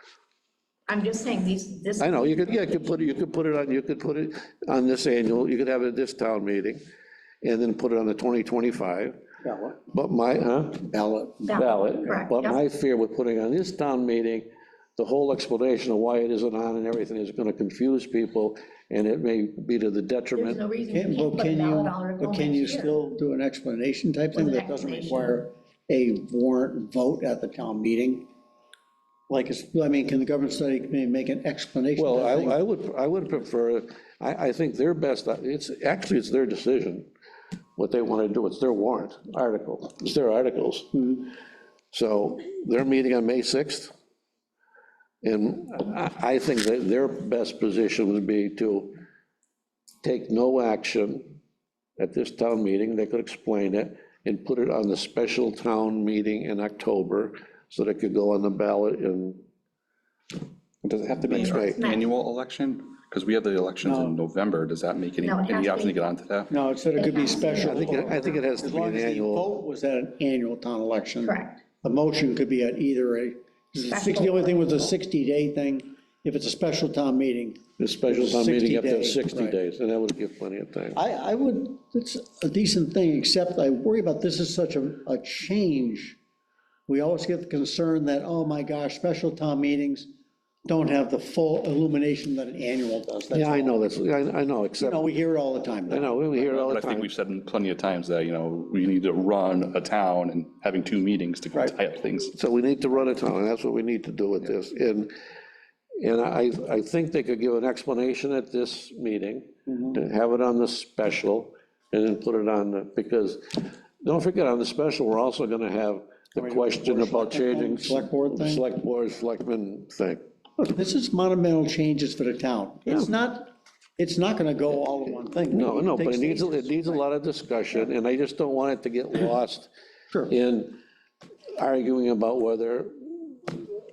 I'm just saying, these, this, I know, you could, yeah, you could put it, you could put it on, you could put it on this annual, you could have it at this town meeting, and then put it on the 2025, Ballot, but my, huh? ballot. ballot. Correct, But yep. my fear with putting on this town meeting, the whole explanation of why it isn't on and everything is gonna confuse people, and it may be to the there's detriment. no reason Can- you Well, can't put a can ballot you, article but can next you year. still do an explanation type thing With an that doesn't explanation. require a warrant vote at the town meeting? Like, it's- I mean, can the government study committee make an explanation? Well, type thing? I, I would, I would prefer, I, I think their best, it's, actually, it's their decision, what they wanna do, it's their warrant article, it's their articles. So, they're meeting on May 6th, and I, I think that their best position would be to take no action at this town meeting, they could explain it, and put it on the special town meeting in October, so that it could go on the ballot in Does it have to be That's right. an annual election? Because we have the elections in November. Does that make any, No, it has any to option be- to get onto that? No, it said it could be It has to be special. I think, it- I think it has to As be long an as the annual, vote was at an annual town election. Correct. The motion could be at either a, the only thing was a 60-day thing. If it's a special town meeting, the special town meeting up to 60 days, 60 right. days, and that would give plenty of time. I, I would, it's a decent thing, except I worry about this is such a, a change. We always get the concern that, oh my gosh, special town meetings don't have the full illumination that an annual does. That's Yeah, I all. know, that's, I, I know, You except, know, we hear it all the time. I know, we hear it all But I the think time. we've said plenty of times that, you know, we need to run a town and having two meetings to go Right. tie up things. So we need to run a town, and that's what we need to do with this. And, and I, I think they could give an explanation at this meeting, and have it on the special, and then put it on, the because, don't forget, on the special, we're also gonna have the question about changing. Select board thing? Select board, selectmen thing. Look, this is monumental changes for the town. It's not, it's not gonna go all in one thing. No, no, but takes it needs, stages. it needs a lot of discussion, and I just don't want it to get lost Sure. in arguing about whether